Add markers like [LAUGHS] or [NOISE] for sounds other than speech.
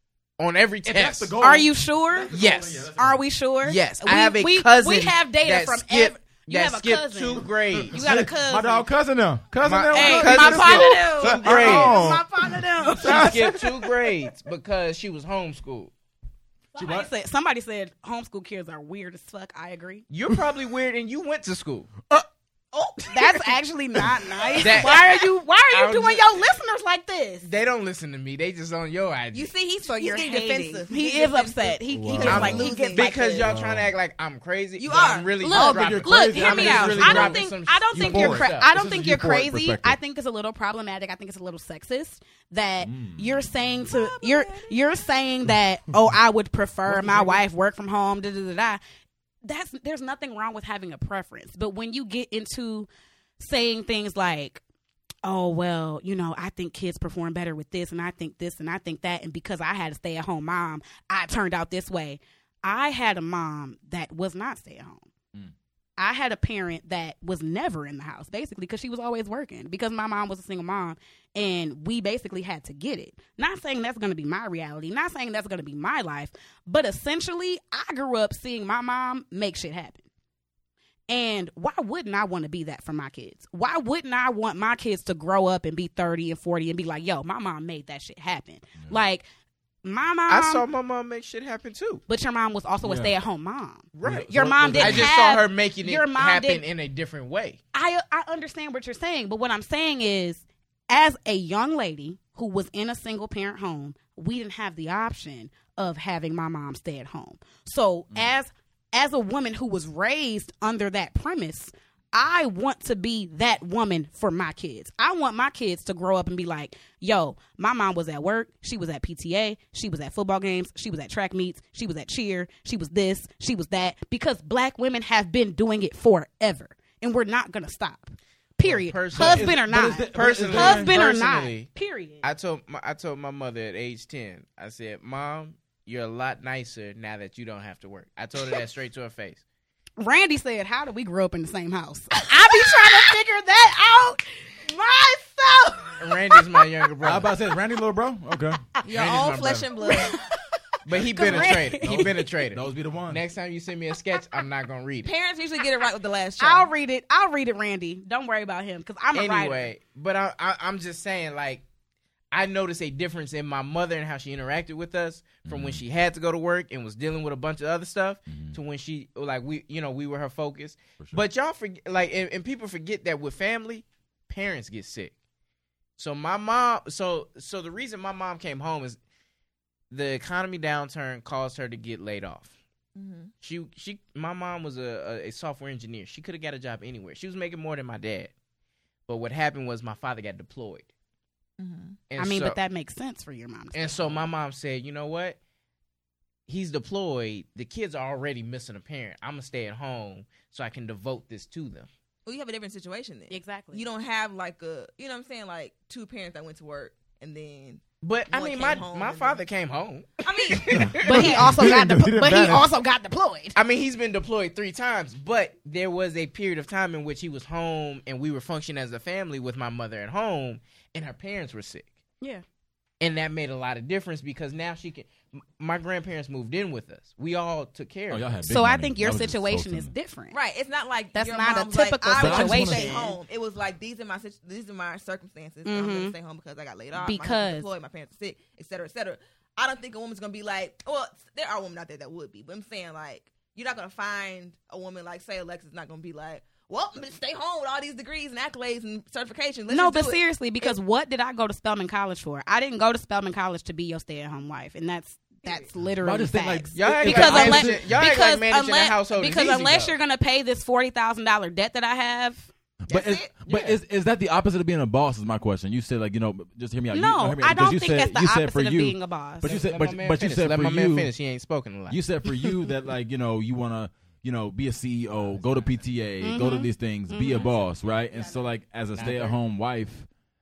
on every test. are you sure? Yes. Are we sure? Yes, we, I have a we, cousin. We have data that from skip, ev- You that have a skipped cousin. two grades. You got a My cousin. dog cousin them. Cousin My- them. Hey, cousin my is partner still do. two grades. My partner do. She skipped two grades because she was homeschooled. Somebody said, somebody said homeschool kids are weird as fuck. I agree. You're probably weird and you went to school. Oh. [LAUGHS] That's actually not nice. That- why are you Why are you I'm doing just- your listeners like this? They don't listen to me. They just on your IG. You see, he's, So he's you're getting hating. defensive. He He's is defensive. upset. He, he Wow. gets I'm like he losing. gets like because this. y'all trying to act like I'm crazy. You but I'm are. really Look, not look, dropping- you're Look, crazy. hear I'm me just out. really I don't dropping think some I don't think you're euphoric cra- stuff. I don't This think is you're euphoric crazy. perspective. I think it's a little problematic. I think it's a little sexist that Mm. you're saying to you're you're saying that oh I would prefer my wife work from home da da da da. That's there's nothing wrong with having a preference, but when you get into saying things like oh well you know i think kids perform better with this and i think this and i think that and because i had a stay-at-home mom i turned out this way i had a mom that was not stay-at-home i had a parent that was never in the house basically because she was always working because my mom was a single mom and we basically had to get it not saying that's going to be my reality not saying that's going to be my life but essentially i grew up seeing my mom make shit happen and why wouldn't I want to be that for my kids? Why wouldn't I want my kids to grow up and be 30 and 40 and be like, yo, my mom made that shit happen? Like, my mom. I saw my mom make shit happen too. but your mom was also a Yeah. stay at home mom. Right. Your So- mom didn't I just have- saw her making it your mom happen didn't- in a different way. I I understand what you're saying, but what I'm saying is, as a young lady who was in a single parent home, we didn't have the option of having my mom stay at home. So as as a woman who was raised under that premise, I want to be that woman for my kids. I want my kids to grow up and be like, yo, my mom was at work, she was at PTA, she was at football games, she was at track meets, she was at cheer, she was this, she was that, because black women have been doing it forever and we're not gonna stop. Period. personally- Husband or But is not. that- but is Personally, that- Husband or not. Personally, Period. I told my I told my mother at age ten. I said, "Mom, you're a lot nicer now that you don't have to work." I told her that straight to her [LAUGHS] face. Randy said, How do we grow up in the same house? [LAUGHS] I be trying to figure that out myself. And Randy's my younger I brother, about to say Randy little bro. Okay. Your Randy's own my flesh brother. and blood. [LAUGHS] but he been a Randy- traitor. He been a traitor. Those be the ones. Next time you send me a sketch, I'm not gonna read it. Parents usually get it right with the last I'll child. read it. I'll read it, Randy. Don't worry about him because I'm a writer. anyway, but I, I, I'm just saying, like, I noticed a difference in my mother and how she interacted with us from when she had to go to work and was dealing with a bunch of other stuff to when she, like, we, you know, we were her focus. sure. But y'all forget, like, and, and people forget that with family, parents get sick. So my mom, so so the reason my mom came home is the economy downturn caused her to get laid off. Mm-hmm. She she my mom was a, a, a software engineer. She could have got a job anywhere. She was making more than my dad. But what happened was my father got deployed. Mm-hmm. And I mean, so- but that makes sense for your mom. to And say. so my mom said, you know what? He's deployed. The kids are already missing a parent. I'm gonna stay at home so I can devote this to them. Well, you have a different situation then. exactly. You [LAUGHS] don't have like a, you know what I'm saying, like two parents that went to work and then. But I Boy mean, came my home my and- father came home. I mean, But [LAUGHS] he also He got. didn't- he Depl- didn't but he matter. also got deployed. I mean, he's been deployed three times, but there was a period of time in which he was home and we were functioning as a family with my mother at home, and her parents were sick. Yeah. And that made a lot of difference because now she can. m- My grandparents moved in with us. We all took care Oh, of. y'all them. had big So I money. think your Y'all was just situation floating. is [LAUGHS] different. Right. It's not like That's your not a mom's like, typical I want to stay situation. home. It was like these are my situ- these are my circumstances. I'm going Mhm. to stay home because I got laid off. my Because- husband's deployed, my parents are sick, et cetera, et cetera. I don't think a woman's gonna be like. Well, there are women out there that would be, but I'm saying like you're not gonna find a woman like say Alexa's not gonna be like, well, I'm gonna stay home with all these degrees and accolades and certifications. Let's no, just but do it." seriously, because what did I go to Spelman College for? I didn't go to Spelman College to be your stay-at-home wife, and that's that's literally But I just think like facts. Y'all act because like unless managing- y'all act because like managing unless, a household is because easy, unless though. you're gonna pay this forty thousand dollar debt that I have, But That's is, it? but Yeah. is is that the opposite of being a boss? Is my question. You said like you know, just hear me out. You- no, hear me out, I because don't you think said, that's the you opposite said for of you, being a boss. But you said, Let but, my man but you finish. said let for my you, man finish. He ain't spoken a lot. you said for you that like you know you want to you know be a CEO, go to PTA, go to Mhm. these things, be a Mhm. boss, right? And so like as a Not stay at home wife,